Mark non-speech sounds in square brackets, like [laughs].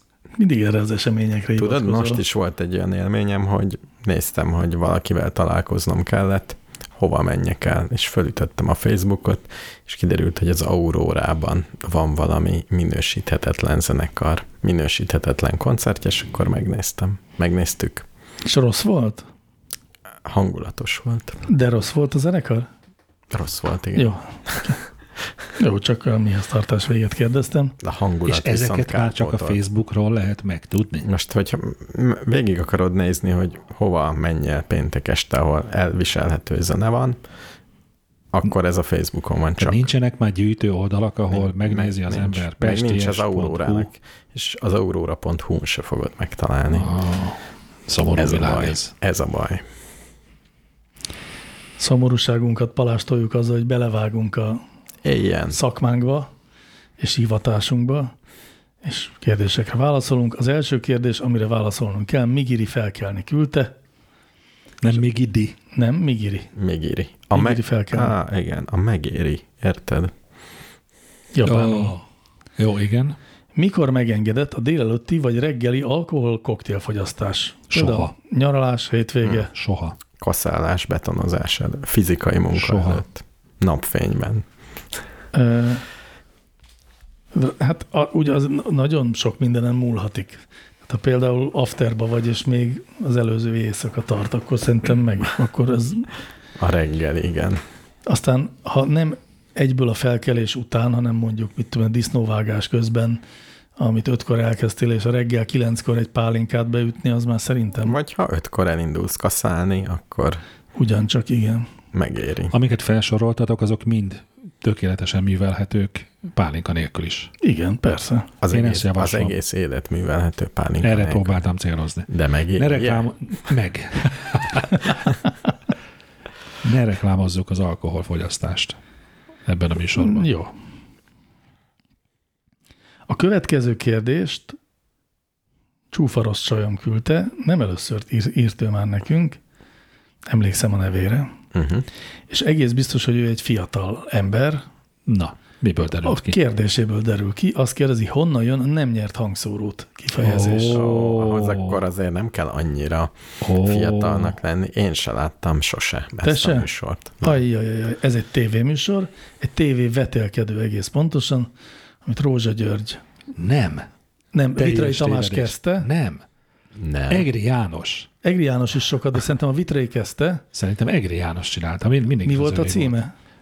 Mindig erre az eseményekre Tudod, hivatkozol. most is volt egy olyan élményem, hogy néztem, hogy valakivel találkoznom kellett, hova menjek el, és fölütöttem a Facebookot, és kiderült, hogy az Aurórában van valami minősíthetetlen zenekar, minősíthetetlen koncertje, és akkor megnéztem. Megnéztük. És rossz volt? Hangulatos volt. De rossz volt a zenekar? Rossz volt, igen. Jó. [laughs] Jó, csak a mihez tartás véget kérdeztem. A hangulat És ezeket viszont már csak a kárpótolt. Facebookról lehet megtudni. Most, hogyha m- végig akarod nézni, hogy hova menj el péntek este, ahol elviselhető zene van, akkor ez a Facebookon van Csak. csak. Nincsenek már gyűjtő oldalak, ahol Meg- megnézi az nincs. ember. Meg nincs az pesties.hu. aurórának, és az auróra.hu se fogod megtalálni. Ah, Szomorú ez, a világ baj. ez. ez a baj. szomorúságunkat palástoljuk azzal, hogy belevágunk a Ilyen. szakmánkba és hivatásunkba, és kérdésekre válaszolunk. Az első kérdés, amire válaszolnunk kell, Migiri felkelni küldte. Nem még idi. Nem, Migiri. Megéri. A Megéri meg... fel kell. Á, igen, a megéri. Érted? Japánul. Oh. Jó, igen. Mikor megengedett a délelőtti vagy reggeli alkohol koktélfogyasztás? Soha. Például Nyaralás, hétvége. Soha. Kaszálás, betonozás előtt, fizikai munka Soha. előtt. Napfényben. Ö, Hát a, ugye az na- nagyon sok mindenen múlhatik. Hát ha például afterba vagy, és még az előző éjszaka tart, akkor szerintem meg, akkor ez A reggel, igen. Aztán, ha nem egyből a felkelés után, hanem mondjuk, mit tudom, én, disznóvágás közben, amit ötkor elkezdtél, és a reggel kilenckor egy pálinkát beütni, az már szerintem Vagy ha ötkor elindulsz kaszálni, akkor ugyancsak igen. megéri. Amiket felsoroltatok, azok mind tökéletesen művelhetők pálinka nélkül is. Igen, persze. Az, Én egész, ezt az javaslom. egész élet művelhető pálinka. Erre nélkül. próbáltam célozni. De megéri. Ne reklám... Meg. ne reklámozzuk az alkoholfogyasztást ebben a műsorban. Mm, Jó. A következő kérdést Csúfaros Csajom küldte, nem először ír, írt ő már nekünk, emlékszem a nevére, Uh-huh. és egész biztos, hogy ő egy fiatal ember, Na, miből A derült ki? kérdéséből derül ki, azt kérdezi, honnan jön a nem nyert hangszórót kifejezés. Ó. Oh. Ó, ahhoz akkor azért nem kell annyira Ó. fiatalnak lenni. Én se láttam sose ezt Te a se? műsort. Ajjajaj, ez egy tévéműsor, egy tévé vetélkedő egész pontosan, amit Rózsa György, Nem. nem, Teljes Vitrai Tamás tévedés. kezdte, Nem. Nem. Egri János. Egri János is sokat, de szerintem a Vitrai kezdte. Szerintem Egri János csinálta. Mind, mindig Mi az volt a övé címe?